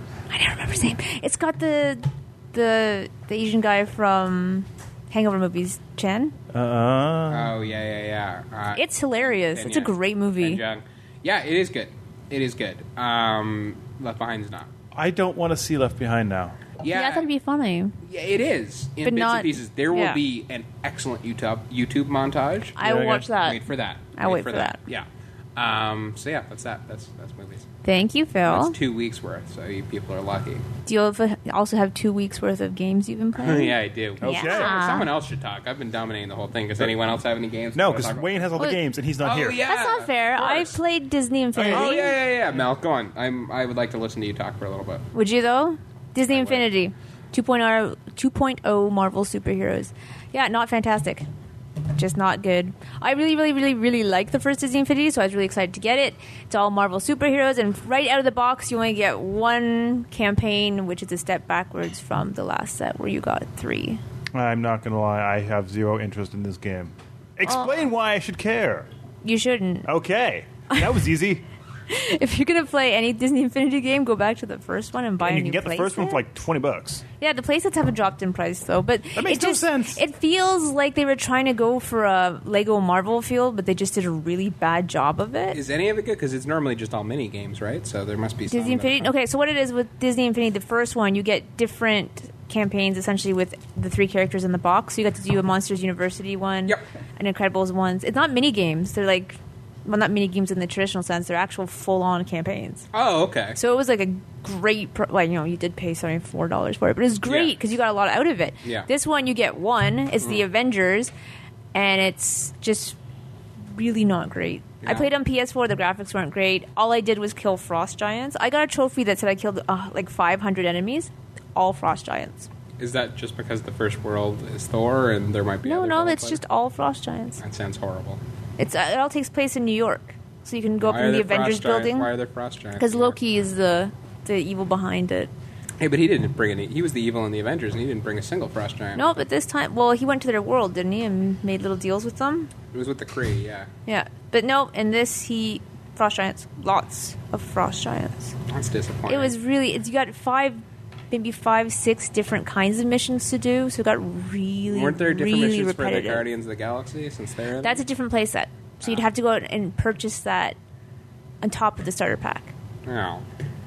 I don't remember his name. It's got the the the Asian guy from Hangover movies, Chen. Uh, Oh yeah, yeah, yeah. Uh, It's hilarious. and It's a yeah, great movie. and Jung. Yeah, it is good. It is good. Um, Left Behind is not. I don't want to see Left Behind now. Yeah, I thought it'd be funny. yeah, it is. In But bits not- and pieces, there will yeah. be an excellent YouTube YouTube montage. I will okay. watch that. wait for that. I'll wait for that. Yeah. Um, so yeah, that's that. That's that's movies. Thank you, Phil. That's two weeks worth. So you people are lucky. Do you have- also have two weeks worth of games you've been playing? yeah, I do. Okay. Someone, someone else should talk. I've been dominating the whole thing. Does anyone else have any games? No, they wanna because talk about? Wayne has all the Wait. games and he's not Oh, here. yeah. That's not fair. of I course. played Disney Infinity. Oh yeah, yeah, yeah. Mel, go on. I'm. I would like to listen to you talk for a little bit. Would you though? Disney I would. Infinity, oh, 2.0, 2.0 Marvel superheroes. Yeah, not fantastic. Just not good. I really, really, really, really like the first Disney Infinity, so I was really excited to get it. It's all Marvel superheroes, and right out of the box, you only get one campaign, which is a step backwards from the last set where you got three. I'm not going to lie. I have zero interest in this game. Explain Oh. why I should care. You shouldn't. Okay. That was easy. If you're gonna play any Disney Infinity game, go back to the first one and buy and a you can new get the first one playset. for like 20 bucks. Yeah, the playsets haven't dropped in price though, but That makes it no just, sense. It feels like they were trying to go for a Lego Marvel feel, but they just did a really bad job of it. Is any of it good? Because it's normally just all mini games, right? So there must be some Disney that- Infinity. Okay, so what it is with Disney Infinity, the first one, you get different campaigns essentially with the three characters in the box. So you got to do a Monsters University one, Yep. an Incredibles one. It's not mini games. They're like, well, not mini games in the traditional sense. They're actual full on campaigns. Oh, okay. So it was like a great, pro- well, you know, you did pay seventy four dollars for it, but it was great Yeah. because you got a lot out of it. Yeah. Mm. This one you get one. It's the Avengers, and it's just really not great. I Yeah. played on PS4. The graphics weren't great. All I did was kill frost giants. I got a trophy that said I killed uh, like five hundred enemies, all frost giants. Is that just because the first world is Thor and there might be? no, other no, Valkyries? it's just all frost giants. That sounds horrible. It's uh, it all takes place in New York, so you can go up Why are in the there frost Avengers giant- Why building are there frost giants? because in there? Loki is the the evil behind it. Hey, but he didn't bring any. He was the evil in the Avengers, and he didn't bring a single frost giant. No, but this time, well, he went to their world, didn't he, and made little deals with them. it was with the Kree. Yeah, Yeah, but no, in this he frost giants, lots of frost giants. that's disappointing. It was really it's, you got five, maybe five, six different kinds of missions to do, so it got really Weren't there different really missions for repetitive. the Guardians of the Galaxy since they're in? That's a it? different playset, so you'd Ah. have to go out and purchase that on top of the starter pack. no.